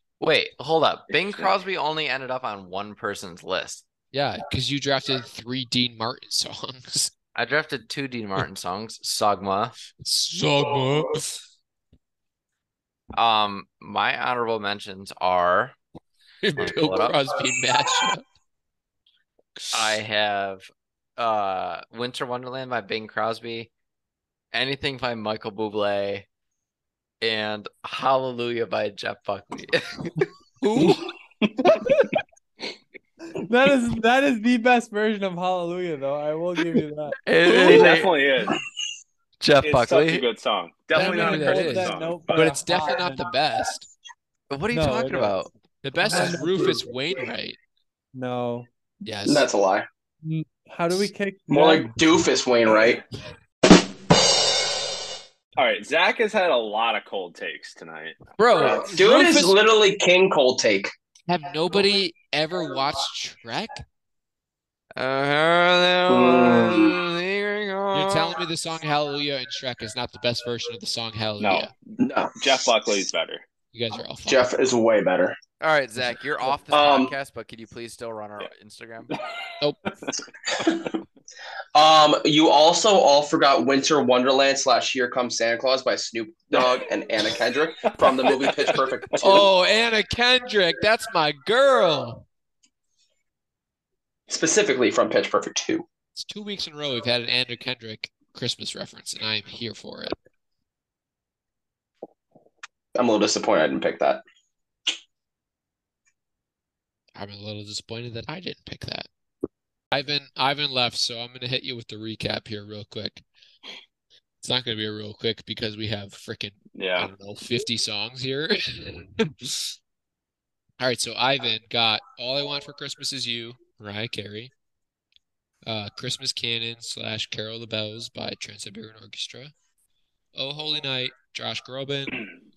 Wait, hold up. Bing Interesting. Crosby only ended up on one person's list. Yeah, because you drafted three Dean Martin songs. I drafted two Dean Martin songs, Sogma. Sogma. Um, my honorable mentions are Bill What up? Crosby mashup. I have uh Winter Wonderland by Bing Crosby, Anything by Michael Bublé, and Hallelujah by Jeff Buckley. Ooh, That is that is the best version of Hallelujah, though. I will give you that. It It is a- definitely is. Jeff It's such a Buckley. good song. Definitely know not a who that Christmas is. song. but it's definitely not the best. What are you No, it talking is. about? The best is No. Rufus Wainwright. No. Yes. That's a lie. How do we kick? More Doug? like doofus Wainwright. All right, Zach has had a lot of cold takes tonight. Bro, Uh, Dude is Rufus- literally King Cold Take. have nobody ever watched Shrek? You're telling me the song Hallelujah and Shrek is not the best version of the song Hallelujah. No, No. Jeff Buckley's better. You guys are all fucked. Jeff is way better. All right, Zach, you're off this Um, podcast, but could you please still run our Instagram? Um, you also all forgot Winter Wonderland slash Here Comes Santa Claus by Snoop Dogg and Anna Kendrick from the movie Pitch Perfect 2. Oh, Anna Kendrick, that's my girl. Specifically from Pitch Perfect 2. It's two weeks in a row we've had an Anna Kendrick Christmas reference, and I am here for it. I'm a little disappointed I didn't pick that. I'm a little disappointed that I didn't pick that. Ivan, Ivan left, so I'm gonna hit you with the recap here real quick. It's not gonna be a real quick because we have freaking I Yeah. don't know, 50 songs here. All right, so Ivan got All I Want for Christmas Is You, Mariah Carey. Uh, Christmas Canon slash Carol of the Bells by Trans Siberian Orchestra. Oh Holy Night, Josh Groban.